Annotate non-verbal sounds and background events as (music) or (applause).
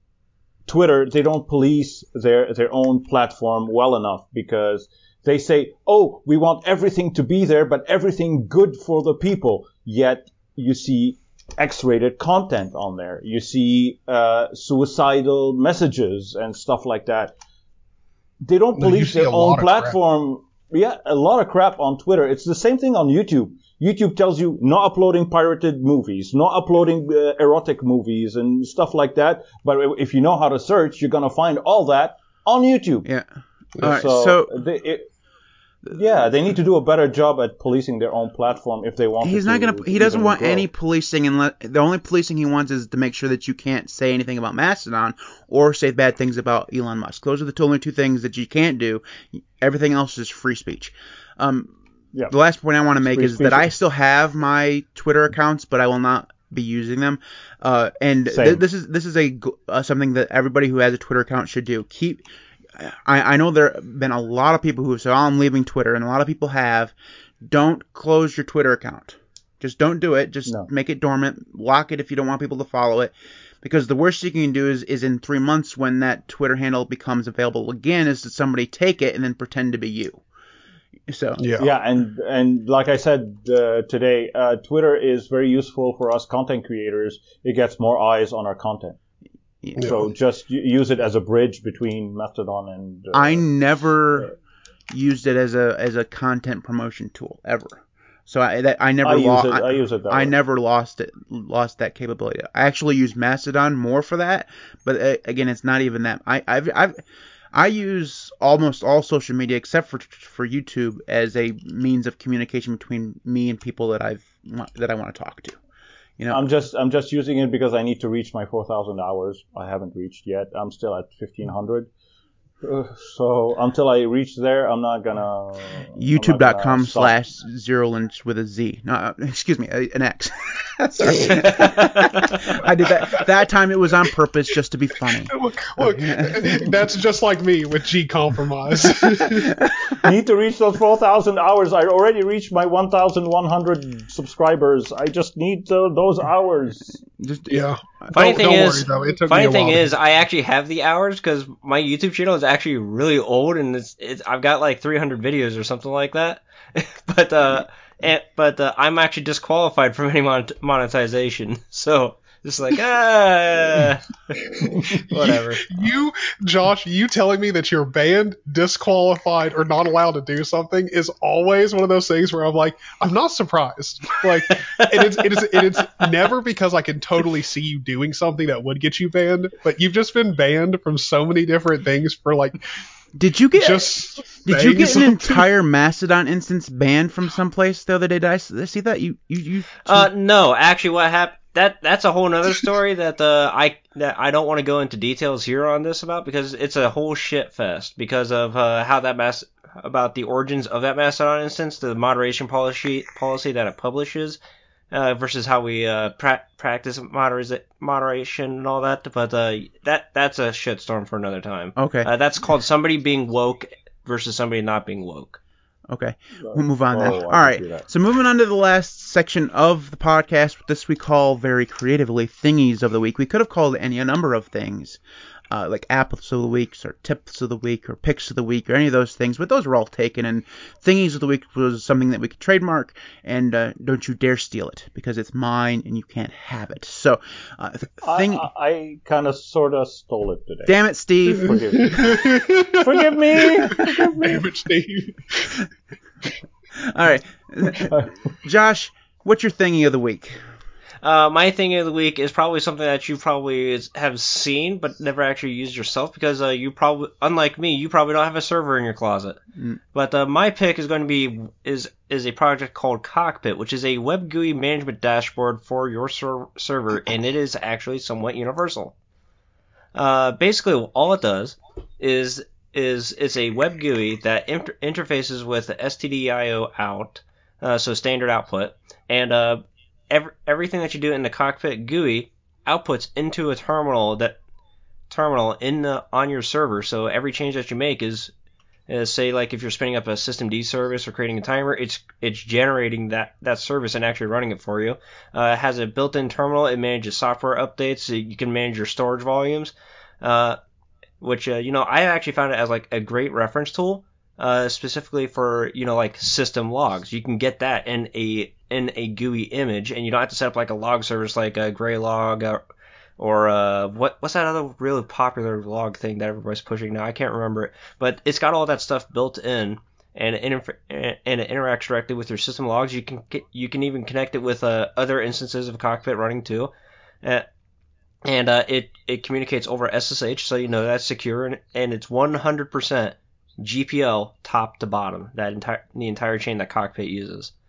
Twitter they don't police their their own platform well enough because they say, oh, we want everything to be there, but everything good for the people. Yet you see X-rated content on there. You see uh, suicidal messages and stuff like that. They don't No, police their own of crap. platform. Yeah, a lot of crap on Twitter. It's the same thing on YouTube. YouTube tells you not uploading pirated movies, not uploading uh, erotic movies and stuff like that. But if you know how to search, you're gonna find all that on YouTube. yeah. All right, so, so they, it, yeah, they need to do a better job at policing their own platform if they want. He's to not gonna. He doesn't want grow. any policing, unless the only policing he wants is to make sure that you can't say anything about Mastodon or say bad things about Elon Musk. Those are the only two things that you can't do. Everything else is free speech. Um, Yeah. The last point I want to make Free is that. I still have my Twitter accounts, but I will not be using them. Uh, and th- this is this is a uh, something that everybody who has a Twitter account should do. Keep. I, I know there have been a lot of people who have said, "Oh, I'm leaving Twitter," and a lot of people have. Don't close your Twitter account. Just don't do it. Just No. make it dormant. Lock it if you don't want people to follow it. Because the worst thing you can do is, is in three months when that Twitter handle becomes available again, is that somebody take it and then pretend to be you. So Yeah. Yeah, and and like I said uh, today, uh, Twitter is very useful for us content creators. It gets more eyes on our content. Yeah. So just use it as a bridge between Mastodon and. Uh, I never used it as a as a content promotion tool ever. So I that I never I use lost. it. I use it that I way. never lost it, lost that capability. I actually use Mastodon more for that, but uh, again, it's not even that. I, I've, I've, I use almost all social media except for for YouTube as a means of communication between me and people that I've that I want to talk to. You know, I'm just I'm just using it because I need to reach my 4,000 hours. I haven't reached yet. I'm still at 1,500. Uh, so until I reach there, I'm not gonna. YouTube.com slash XeroLinux with a Z. No, uh, excuse me, an X. (laughs) Sorry. (laughs) I did that. That time it was on purpose just to be funny. (laughs) Look, look, that's just like me with G compromise. need to reach those 4,000 hours. I already reached my 1,100 subscribers. I just need tho- those hours. Just yeah. Funny Don't- thing don't is, worry. It took me funny thing is, I actually have the hours because my YouTube channel is actually really old and it's, it's I've got like 300 videos or something like that. (laughs) but uh, and, but uh, I'm actually disqualified from any mon- monetization. (laughs) So just like ah, (laughs) whatever. You, Josh, you telling me that you're banned, disqualified, or not allowed to do something is always one of those things where I'm like, I'm not surprised. Like, and it's it is it is never because I can totally see you doing something that would get you banned, but you've just been banned from so many different things for like did you get just. Did you get an entire Mastodon instance banned from someplace the other day? Did I see that? You you you. Uh, no, actually, what happened? That that's a whole other story that uh, I that I don't want to go into details here on this about because it's a whole shit fest because of uh, how that mass about the origins of that Mastodon instance, the moderation policy policy that it publishes, uh, versus how we uh, pra- practice modera- moderation and all that. But uh, that that's a shitstorm for another time. Okay. Uh, that's called somebody being woke versus somebody not being woke. Okay, we'll move on then. Oh, I All can right, see that. so moving on to the last section of the podcast, this we call very creatively thingies of the week. We could have called it any number of things, uh, like apples of the week or tips of the week or picks of the week or any of those things, but those were all taken. And thingies of the week was something that we could trademark, and uh, don't you dare steal it because it's mine and you can't have it. So, uh, thing. I, I, I kind of sort of stole it today. Damn it, Steve! Forgive me. (laughs) Forgive me. Forgive me. Damn it, Steve. (laughs) All right, (laughs) Josh, what's your thingy of the week? Uh, my thing of the week is probably something that you probably is- have seen but never actually used yourself because uh, you probably, unlike me, you probably don't have a server in your closet. Mm. But uh, my pick is going to be is is a project called Cockpit, which is a web GUI management dashboard for your ser- server, and it is actually somewhat universal. Uh, basically, all it does is is it's a web GUI that inter- interfaces with the STDIO out, uh, so standard output, and uh, every, everything that you do in the cockpit GUI outputs into a terminal that terminal in the on your server. So every change that you make is, is say like if you're spinning up a systemd service or creating a timer, it's it's generating that that service and actually running it for you. Uh, it has a built-in terminal. It manages software updates. So you can manage your storage volumes. Uh, which uh, you know I actually found it as like a great reference tool. Uh, specifically for you know like system logs, you can get that in a in a GUI image, and you don't have to set up like a log service like a Graylog or, or uh, what what's that other really popular log thing that everybody's pushing now? I can't remember it, but it's got all that stuff built in, and it, inter- and it interacts directly with your system logs. You can you can even connect it with uh, other instances of Cockpit running too, uh, and uh, it it communicates over SSH, so you know that's secure, and, and it's 100% GPL top to bottom. That entire the entire chain that Cockpit uses.